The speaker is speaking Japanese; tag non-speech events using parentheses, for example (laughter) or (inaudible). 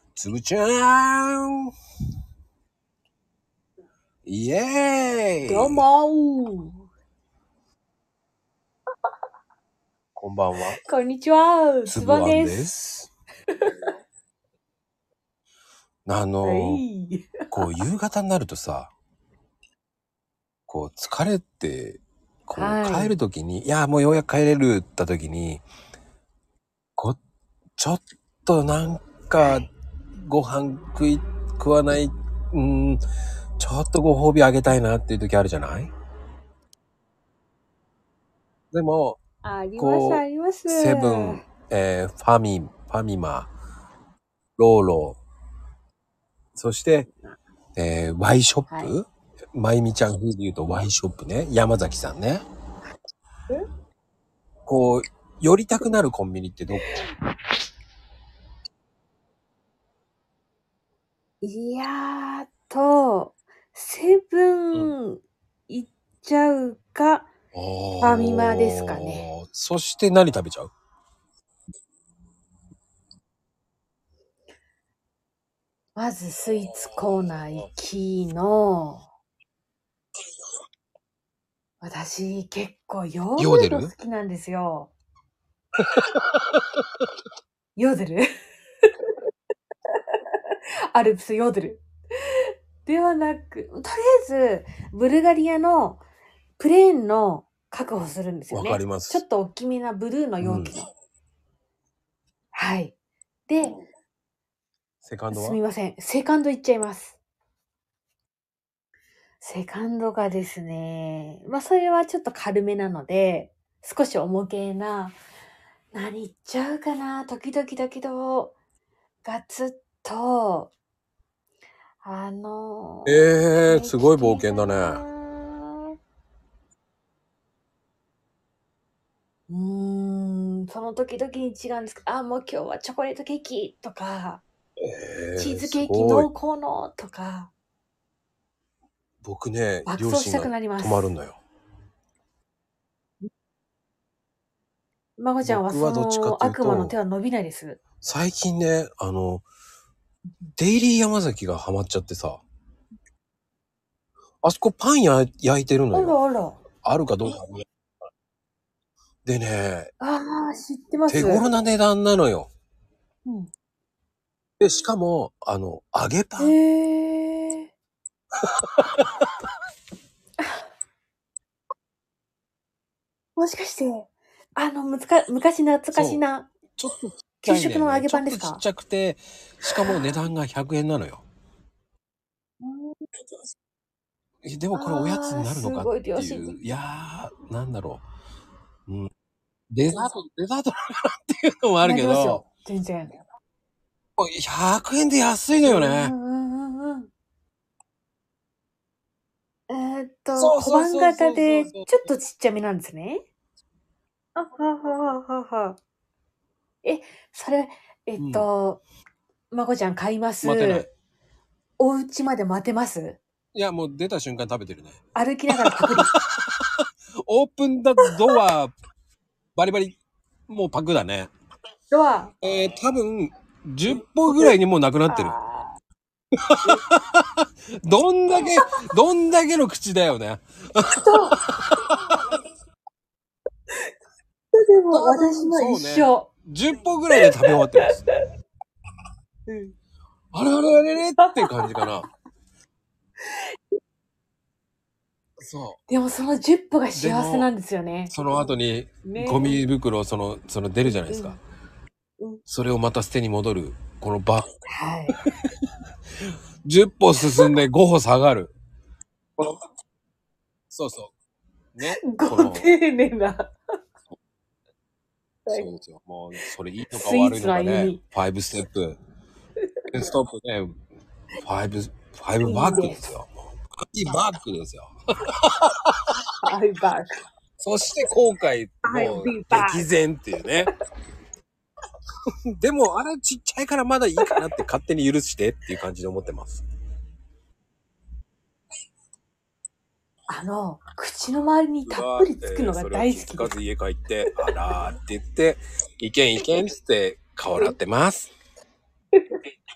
つぶちゃんイエーイどうもこんばんは。こんにちはつばあんです。す。あの、はい。こう、夕方になるとさ、こう、疲れて、こう、はい帰るときに、い、や、もうようやく帰れるったときに、こう、ちょっとなんか、ご飯食い、食わない、うん、ちょっとご褒美あげたいなっていう時あるじゃないでも、ありますこうあります。セブン、えーファミ、ファミマ、ローロー、そして、えー、ワイショップ、まゆみちゃん風で言うとワイショップね、山崎さんね。えこう、寄りたくなるコンビニってどこいやーと、セブン行っちゃうか。ファミマですかね。そして何食べちゃうまずスイーツコーナー行きの。私結構ヨーグルトヨーデル好きなんですよ。ヨーデル (laughs) アルプスヨーデル。ではなく、とりあえず、ブルガリアのプレーンの確保するんですよわね。かりまちょす。っと大きめなブルーの容器の。うはい。で、セカンドすはみません。セカンドいっちゃいます。セカンドがですね、まあそれはちょっと軽めなので、少し重けな、何いっちゃうかな、時々だけど、ガツッと、あのえー、すごい冒険だね。ね。うーん、その時々に違うんですけど、あ、もう今日はチョコレートケーキとか、えチーズケーすキごい濃厚のとか、僕ね、爆両走し親たくがなります。泊まるんだよ。まこちゃんは僕はそどっちかのっていうと悪魔の手は伸びないです。最近ね、あの、デイリー山崎がハマっちゃってさ、あそこパンや焼いてるあのよ。らあら。あるかどうか。でね、ああ、知ってます。手頃な値段なのよ。うんで、しかも、あの、揚げパン。 (laughs) へえ。もしかして、あの、むつか昔懐かしな。ちょっとちっちゃいんだよね、給食の揚げパンですかちょっとちっちゃくて、しかも値段が100円なのよ。えでもこれおやつになるのかっていあーすごいう。良心いやー、なんだろう。うん。デザート、デザートなのかなっていうのもあるけなりますどよ、全然。 100円で安いのようね。んうんうんうん。えーっと、そう小そうそう判そう型で、ちょっとちっちゃめなんですね。あははははは。え、それ、えっと、まこちゃん買います。待てない。お家まで待てますいや、もう出た瞬間食べてるね。歩きながらパクリ。オープンだドア、バリバリ、もうパクだね。ド (laughs) ア。えー、多分、10歩ぐらいにもうなくなってる。あどんだけ、どんだけの口だよね。ーっと。でも私も一緒。 10歩ぐらいで食べ終わって (laughs) ます。うんあれあれあれあれっていう感じかな。そでもその10歩が幸せなんですよねう。。その後に、ねゴミ袋、その、その出るじゃないですか。うんうんそれをまた捨てに戻る。この場。はい。 10歩進んで5歩下がる。この (laughs) そうそう。ね。こごの丁寧な。 (laughs) そうですよ。もう、それいいのかスイー悪いのツのか歩ねみ。ファイブステップ。 (laughs) ストップね。ファイブ、ファイブバックですよ。いいバックですよ。 I'll be back. そして後悔、も I'll う be、back. 激然っていうね。でも、あれちっちゃいからまだいいかなって勝手に許してっていう感じで思ってます。あの、口の周りにたっぷりつくのが大好えきーそれを気づでかす。ず家帰って、あらーって言って、いけんいけんっつって (laughs) 顔洗ってます。って